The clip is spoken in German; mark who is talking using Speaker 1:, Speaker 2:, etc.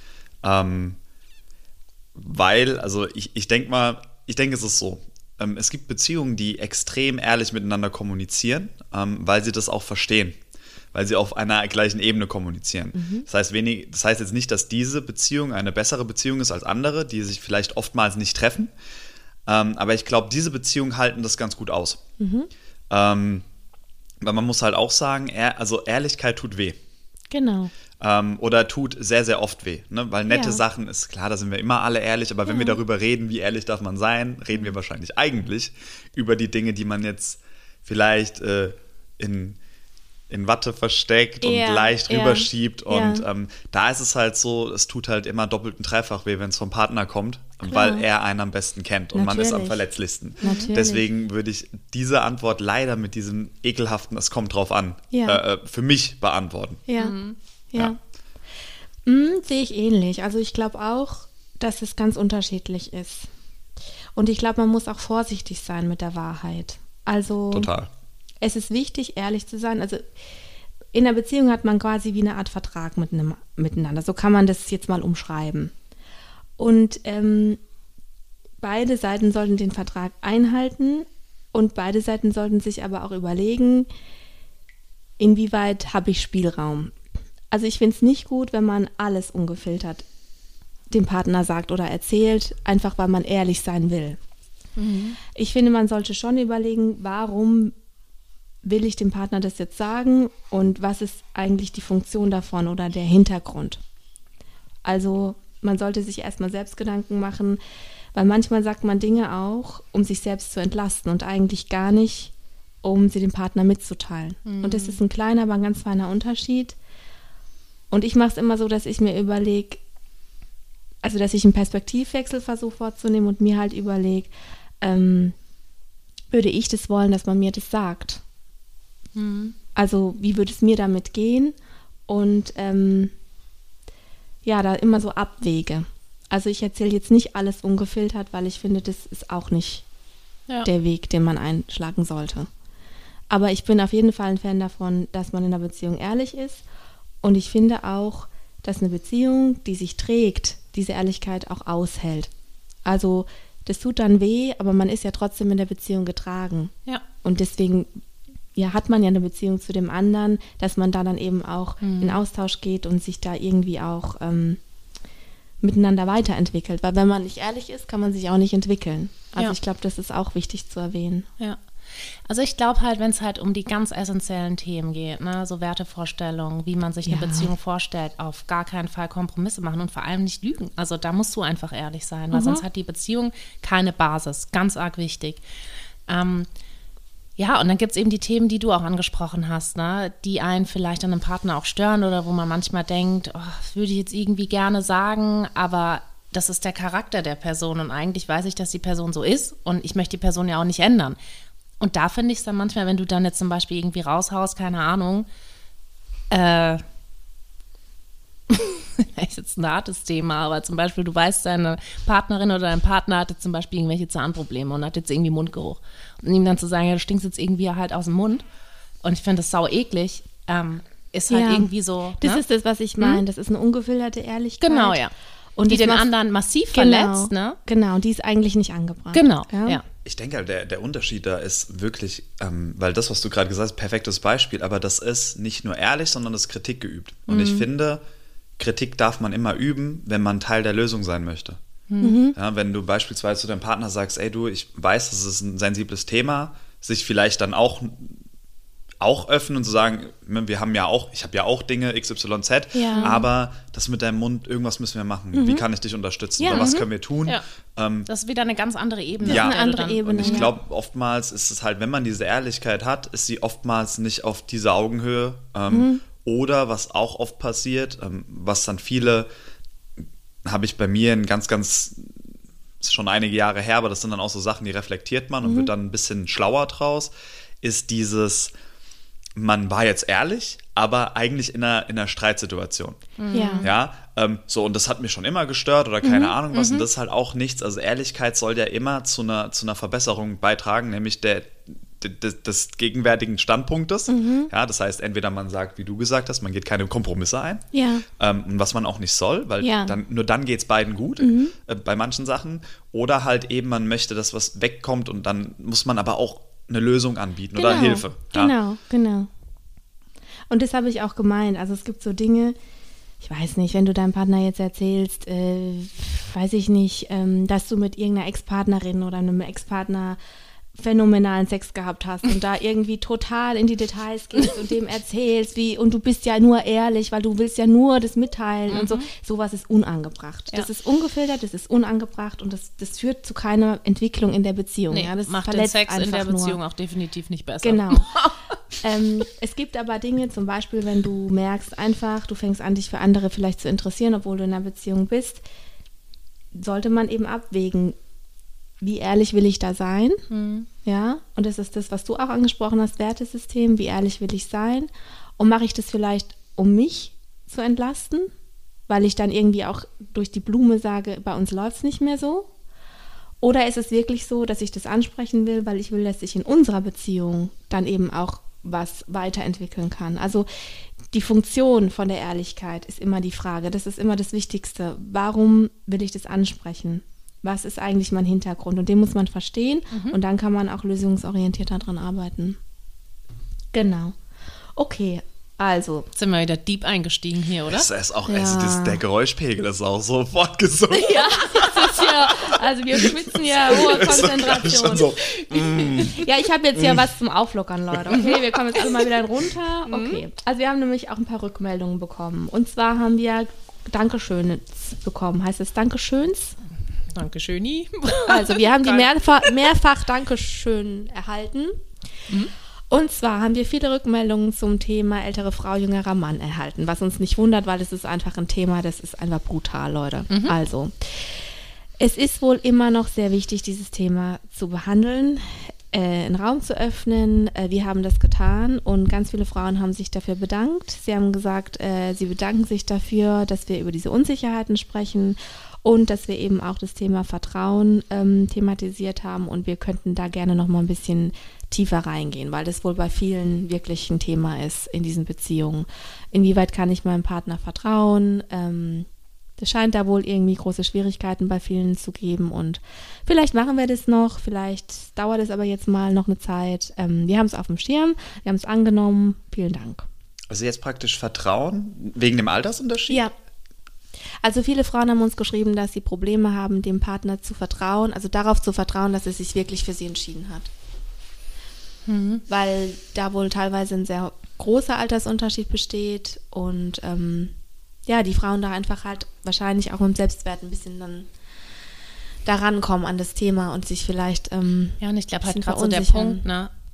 Speaker 1: Ja.
Speaker 2: Ähm, weil, also ich, ich denke mal, ich denke, es ist so. Ähm, es gibt Beziehungen, die extrem ehrlich miteinander kommunizieren, ähm, weil sie das auch verstehen. Weil sie auf einer gleichen Ebene kommunizieren. Das, heißt wenig, das heißt jetzt nicht, dass diese Beziehung eine bessere Beziehung ist als andere, die sich vielleicht oftmals nicht treffen. Ähm, aber ich glaube, diese Beziehungen halten das ganz gut aus. Ähm, weil man muss halt auch sagen, also Ehrlichkeit tut weh.
Speaker 1: Genau.
Speaker 2: Ähm, oder tut sehr, sehr oft weh. Ne? Weil nette
Speaker 1: Ja.
Speaker 2: Sachen ist klar, da sind wir immer alle ehrlich, aber wenn wir darüber reden, wie ehrlich darf man sein, reden wir wahrscheinlich eigentlich über die Dinge, die man jetzt vielleicht äh, in, in Watte versteckt
Speaker 1: Ja,
Speaker 2: und leicht
Speaker 1: ja,
Speaker 2: rüberschiebt. Und
Speaker 1: ja.
Speaker 2: ähm, da ist es halt so, es tut halt immer doppelt und dreifach weh, wenn es vom Partner kommt, weil er einen am besten kennt und man ist am
Speaker 1: Natürlich.
Speaker 2: verletzlichsten.
Speaker 1: Natürlich.
Speaker 2: Deswegen würde ich diese Antwort leider mit diesem ekelhaften, es kommt drauf an,
Speaker 1: Ja.
Speaker 2: äh, äh, für mich beantworten.
Speaker 1: Ja. Ja.
Speaker 2: Ja.
Speaker 1: Mm, sehe ich ähnlich. Also ich glaube auch, dass es ganz unterschiedlich ist. Und ich glaube, man muss auch vorsichtig sein mit der Wahrheit. Also
Speaker 2: Total.
Speaker 1: es ist wichtig, ehrlich zu sein. Also in einer Beziehung hat man quasi wie eine Art Vertrag mit einem, miteinander. So kann man das jetzt mal umschreiben. Und ähm, beide Seiten sollten den Vertrag einhalten und beide Seiten sollten sich aber auch überlegen, inwieweit habe ich Spielraum. Also ich finde es nicht gut, wenn man alles ungefiltert dem Partner sagt oder erzählt, einfach weil man ehrlich sein will. Ich finde, man sollte schon überlegen, warum will ich dem Partner das jetzt sagen und was ist eigentlich die Funktion davon oder der Hintergrund. Also man sollte sich erstmal selbst Gedanken machen, weil manchmal sagt man Dinge auch, um sich selbst zu entlasten und eigentlich gar nicht, um sie dem Partner mitzuteilen. Und das ist ein kleiner, aber ein ganz feiner Unterschied. Und ich mache es immer so, dass ich mir überlege, also dass ich einen Perspektivwechsel versuche vorzunehmen und mir halt überlege, ähm, würde ich das wollen, dass man mir das sagt? Also wie würde es mir damit gehen? Und ähm, ja, da immer so abwäge. Also ich erzähle jetzt nicht alles ungefiltert, weil ich finde, das ist auch nicht
Speaker 3: Ja.
Speaker 1: der Weg, den man einschlagen sollte. Aber ich bin auf jeden Fall ein Fan davon, dass man in einer Beziehung ehrlich ist. Und ich finde auch, dass eine Beziehung, die sich trägt, diese Ehrlichkeit auch aushält. Also das tut dann weh, aber man ist ja trotzdem in der Beziehung getragen.
Speaker 3: Ja.
Speaker 1: Und deswegen ja, hat man ja eine Beziehung zu dem anderen, dass man da dann eben auch in Austausch geht und sich da irgendwie auch ähm, miteinander weiterentwickelt. Weil wenn man nicht ehrlich ist, kann man sich auch nicht entwickeln. Also
Speaker 3: Ja.
Speaker 1: ich glaube, das ist auch wichtig zu erwähnen.
Speaker 3: Ja. Also ich glaube halt, wenn es halt um die ganz essentiellen Themen geht, ne, so Wertevorstellungen, wie man sich eine
Speaker 1: Ja.
Speaker 3: Beziehung vorstellt, auf gar keinen Fall Kompromisse machen und vor allem nicht lügen. Also da musst du einfach ehrlich sein, weil sonst hat die Beziehung keine Basis. Ganz arg wichtig. Ähm, ja, und dann gibt es eben die Themen, die du auch angesprochen hast, ne? die einen vielleicht an einem Partner auch stören oder wo man manchmal denkt, oh, das würde ich jetzt irgendwie gerne sagen, aber das ist der Charakter der Person und eigentlich weiß ich, dass die Person so ist und ich möchte die Person ja auch nicht ändern. Und da finde ich es dann manchmal, wenn du dann jetzt zum Beispiel irgendwie raushaust, keine Ahnung, äh, ist jetzt ein hartes Thema, aber zum Beispiel, du weißt, deine Partnerin oder dein Partner hatte zum Beispiel irgendwelche Zahnprobleme und hat jetzt irgendwie Mundgeruch. Und ihm dann zu sagen, ja, du stinkst jetzt irgendwie halt aus dem Mund. Und ich finde das sau eklig, ähm, ist halt
Speaker 1: Ja.
Speaker 3: irgendwie so.
Speaker 1: Das
Speaker 3: ne?
Speaker 1: ist das, was ich meine. Das ist eine ungefilterte Ehrlichkeit.
Speaker 3: genau, ja.
Speaker 1: Und
Speaker 3: die
Speaker 1: das
Speaker 3: den anderen massiv
Speaker 1: Genau,
Speaker 3: verletzt, ne?
Speaker 1: genau, die ist eigentlich nicht angebracht.
Speaker 3: Genau, ja.
Speaker 2: Ich denke, halt, der, der Unterschied da ist wirklich, ähm, weil das, was du gerade gesagt hast, perfektes Beispiel, aber das ist nicht nur ehrlich, sondern das ist Kritik geübt. Und ich finde, Kritik darf man immer üben, wenn man Teil der Lösung sein möchte. Ja, wenn du beispielsweise zu deinem Partner sagst, ey du, ich weiß, das ist ein sensibles Thema, sich vielleicht dann auch auch öffnen und zu sagen, ne, wir haben ja auch, ich habe ja auch Dinge XYZ,
Speaker 1: Ja.
Speaker 2: aber das mit deinem Mund, irgendwas müssen wir machen. Wie kann ich dich unterstützen?
Speaker 1: Ja,
Speaker 2: Oder was
Speaker 1: mhm.
Speaker 2: können wir tun?
Speaker 3: Ja.
Speaker 2: Ähm,
Speaker 3: Das ist wieder eine ganz andere Ebene.
Speaker 2: Ja.
Speaker 1: eine andere
Speaker 3: dann-
Speaker 1: Ebene.
Speaker 2: und ich
Speaker 1: ja.
Speaker 2: glaube, oftmals ist es halt, wenn man diese Ehrlichkeit hat, ist sie oftmals nicht auf dieser Augenhöhe. Ähm,
Speaker 1: Mhm.
Speaker 2: Oder was auch oft passiert, ähm, was dann viele, habe ich bei mir in ganz, ganz, ist schon einige Jahre her, aber das sind dann auch so Sachen, die reflektiert man und
Speaker 1: Mhm.
Speaker 2: wird dann ein bisschen schlauer draus, ist dieses, man war jetzt ehrlich, aber eigentlich in einer, in einer Streitsituation.
Speaker 1: Ja.
Speaker 2: Ja, ähm, so, und das hat mich schon immer gestört oder
Speaker 1: Mhm,
Speaker 2: keine Ahnung was. Und das ist halt auch nichts. Also Ehrlichkeit soll ja immer zu einer, zu einer Verbesserung beitragen, nämlich der, de- de- des gegenwärtigen Standpunktes.
Speaker 1: Mhm.
Speaker 2: Ja, das heißt, entweder man sagt, wie du gesagt hast, man geht keine Kompromisse ein.
Speaker 1: Ja.
Speaker 2: Ähm, und was man auch nicht soll, weil
Speaker 1: Ja. Mhm.
Speaker 2: dann, nur dann geht es beiden gut äh, bei manchen Sachen. Oder halt eben, man möchte, dass was wegkommt und dann muss man aber auch eine Lösung anbieten oder Hilfe. Ja.
Speaker 1: Genau, genau. Und das habe ich auch gemeint. Also es gibt so Dinge, ich weiß nicht, wenn du deinem Partner jetzt erzählst, äh, weiß ich nicht, ähm, dass du mit irgendeiner Ex-Partnerin oder einem Ex-Partner phänomenalen Sex gehabt hast und da irgendwie total in die Details gehst und dem erzählst, wie, und du bist ja nur ehrlich, weil du willst ja nur das mitteilen und so. Sowas ist unangebracht. Das
Speaker 3: Ja.
Speaker 1: ist ungefiltert, das ist unangebracht und das, das führt zu keiner Entwicklung in der Beziehung.
Speaker 3: Nee,
Speaker 1: ja, das
Speaker 3: macht den Sex in der
Speaker 1: nur.
Speaker 3: Beziehung auch definitiv nicht besser.
Speaker 1: Genau. ähm, es gibt aber Dinge, zum Beispiel, wenn du merkst einfach, du fängst an, dich für andere vielleicht zu interessieren, obwohl du in einer Beziehung bist, sollte man eben abwägen, wie ehrlich will ich da sein? Ja, und das ist das, was du auch angesprochen hast, Wertesystem, wie ehrlich will ich sein? Und mache ich das vielleicht, um mich zu entlasten, weil ich dann irgendwie auch durch die Blume sage, bei uns läuft es nicht mehr so? Oder ist es wirklich so, dass ich das ansprechen will, weil ich will, dass sich in unserer Beziehung dann eben auch was weiterentwickeln kann? Also die Funktion von der Ehrlichkeit ist immer die Frage. Das ist immer das Wichtigste. Warum will ich das ansprechen? Was ist eigentlich mein Hintergrund? Und den muss man verstehen und dann kann man auch lösungsorientierter dran arbeiten. Genau. Okay, also
Speaker 3: Jetzt sind wir wieder deep eingestiegen hier, oder?
Speaker 2: Das ist auch,
Speaker 1: Ja.
Speaker 2: also das, der Geräuschpegel ist auch sofort gesund.
Speaker 1: ja, das ist ja, also wir schwitzen ja hohe
Speaker 2: Das
Speaker 1: Konzentration.
Speaker 2: so.
Speaker 1: Ja, ich habe jetzt hier was zum Auflockern, Leute. Okay, wir kommen jetzt alle mal wieder runter. Okay. Also wir haben nämlich auch ein paar Rückmeldungen bekommen. Und zwar haben wir Dankeschöns bekommen. Heißt es Dankeschöns?
Speaker 3: Dankeschöni.
Speaker 1: Also wir haben die mehrfach, mehrfach Dankeschön erhalten. Und zwar haben wir viele Rückmeldungen zum Thema ältere Frau, jüngerer Mann erhalten, was uns nicht wundert, weil es ist einfach ein Thema, das ist einfach brutal, Leute. Also, es ist wohl immer noch sehr wichtig, dieses Thema zu behandeln, äh, einen Raum zu öffnen. Äh, wir haben das getan und ganz viele Frauen haben sich dafür bedankt. Sie haben gesagt, äh, sie bedanken sich dafür, dass wir über diese Unsicherheiten sprechen und dass wir eben auch das Thema Vertrauen ähm, thematisiert haben und wir könnten da gerne noch mal ein bisschen tiefer reingehen, weil das wohl bei vielen wirklich ein Thema ist in diesen Beziehungen. Inwieweit kann ich meinem Partner vertrauen? Ähm, es scheint da wohl irgendwie große Schwierigkeiten bei vielen zu geben und vielleicht machen wir das noch, vielleicht dauert es aber jetzt mal noch eine Zeit. Ähm, wir haben es auf dem Schirm, wir haben es angenommen. Vielen Dank.
Speaker 2: Also jetzt praktisch Vertrauen wegen dem Altersunterschied?
Speaker 1: Ja. Also viele Frauen haben uns geschrieben, dass sie Probleme haben, dem Partner zu vertrauen, also darauf zu vertrauen, dass er sich wirklich für sie entschieden hat.
Speaker 3: Mhm.
Speaker 1: Weil da wohl teilweise ein sehr großer Altersunterschied besteht und ähm, ja, die Frauen da einfach halt wahrscheinlich auch im Selbstwert ein bisschen dann daran kommen an das Thema und sich vielleicht ähm,
Speaker 3: Ja, und ich glaube halt gerade so der. Punkt, ne?